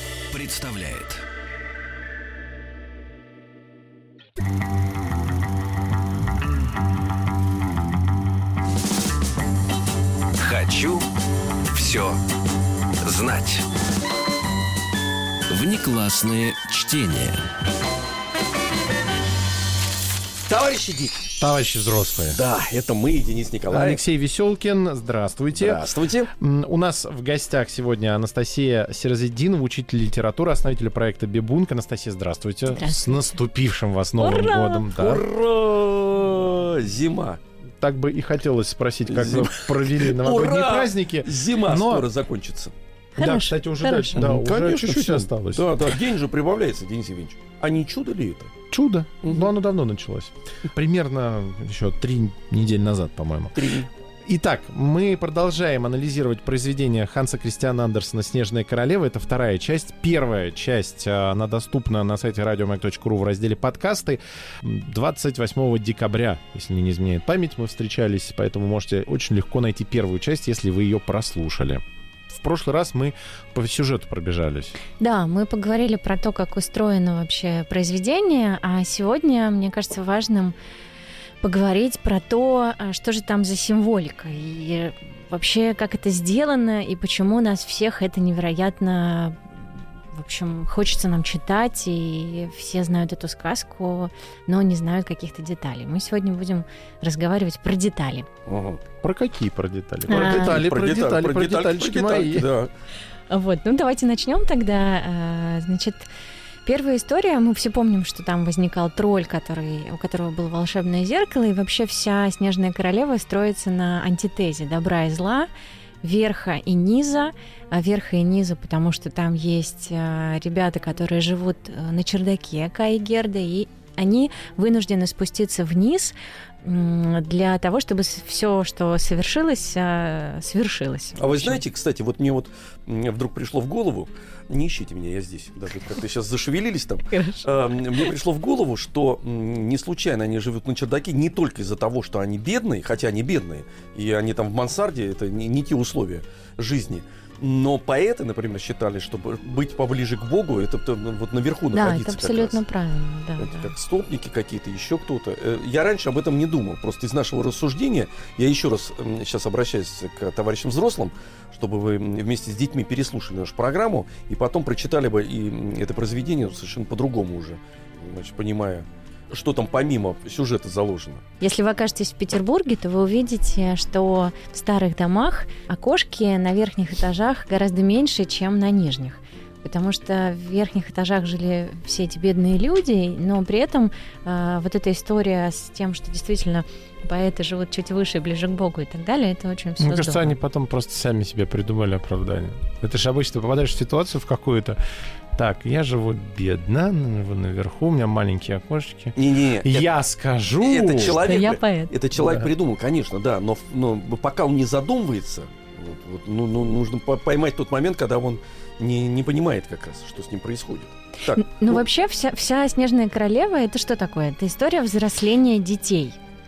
представляет. Хочу все знать. Внеклассное чтение. Товарищи Дик. Товарищи взрослые. Да, это мы, Денис Николаев. Алексей Веселкин, здравствуйте. Здравствуйте. У нас в гостях сегодня Анастасия Серзидинова, учитель литературы, основатель проекта Бибунг. Анастасия, здравствуйте. Здравствуйте. С наступившим вас Новым Ура! годом. Да. Ура! Зима. Так бы и хотелось спросить, как Зима. вы провели новогодние Ура! праздники. Зима Но- скоро закончится. Да, Хорошо, кстати, уже, хорошо. да, Ну, уже конечно, чуть-чуть осталось. Да, да, день же прибавляется, Денис Евгеньевич. А не чудо ли это? Чудо. Но оно давно началось. Примерно еще три недели назад, по-моему. Три. Итак, мы продолжаем анализировать произведение Ханса Кристиана Андерсона «Снежная королева». Это вторая часть. Первая часть, а, она доступна на сайте radiomag.ru в разделе «Подкасты». М, 28 декабря, если не изменяет память, мы встречались, поэтому можете очень легко найти первую часть, если вы ее прослушали. В прошлый раз мы по сюжету пробежались. Да, мы поговорили про то, как устроено вообще произведение, а сегодня, мне кажется, важным поговорить про то, а, что же там за символика и вообще как это сделано и почему нас всех это невероятно в общем, хочется нам читать, и все знают эту сказку, но не знают каких-то деталей. Мы сегодня будем разговаривать про детали. Ага. Про какие про детали? А. Про детали, про, деталь- детали, про, детальчики про мои. Да. Вот, ну давайте начнем тогда. А, Значит, первая история, мы все помним, что там возникал тролль, который, у которого было волшебное зеркало, и вообще вся Снежная королева строится на антитезе добра и зла, верха и низа. А верха и низа, потому что там есть а, ребята, которые живут а, на чердаке Кай и они вынуждены спуститься вниз для того, чтобы все, что совершилось, а, свершилось. А вы знаете, кстати, вот мне вот вдруг пришло в голову, не ищите меня, я здесь, даже как-то сейчас зашевелились там, Хорошо. А, Мне пришло в голову, что не случайно они живут на чердаке не только из-за того, что они бедные, хотя они бедные, и они там в мансарде, это не, не те условия жизни. Но поэты, например, считали, что быть поближе к Богу, это т- вот наверху Да, находиться это как абсолютно раз. правильно, да. Это да. как столбники какие-то, еще кто-то. Э, Я раньше об этом не думал. Просто из нашего рассуждения, я еще раз сейчас обращаюсь к товарищам взрослым, чтобы вы вместе с детьми переслушали нашу программу и потом прочитали бы и это произведение совершенно по-другому уже, значит, понимая, что там помимо сюжета заложено. Если вы окажетесь в Петербурге, то вы увидите, что в старых домах окошки на верхних этажах гораздо меньше, чем на нижних. Потому что в верхних этажах жили все эти бедные люди, но при этом э, вот эта история с тем, что действительно поэты живут чуть выше, ближе к Богу и так далее, это очень все Мне кажется, они потом просто сами себе придумали оправдание. Это же обычно попадаешь в ситуацию в какую-то. Так, я живу бедно, наверху, у меня маленькие окошечки. Не-не, это, Я скажу. это человек, я поэт. это человек Да. придумал, конечно, да, но, но пока он не задумывается, вот, вот, ну, ну, нужно по- поймать тот момент, когда он не, не понимает как раз, что с ним происходит. Так, Н- Ну, вообще, вся, вся «Снежная королева» — это что такое? Это история взросления детей.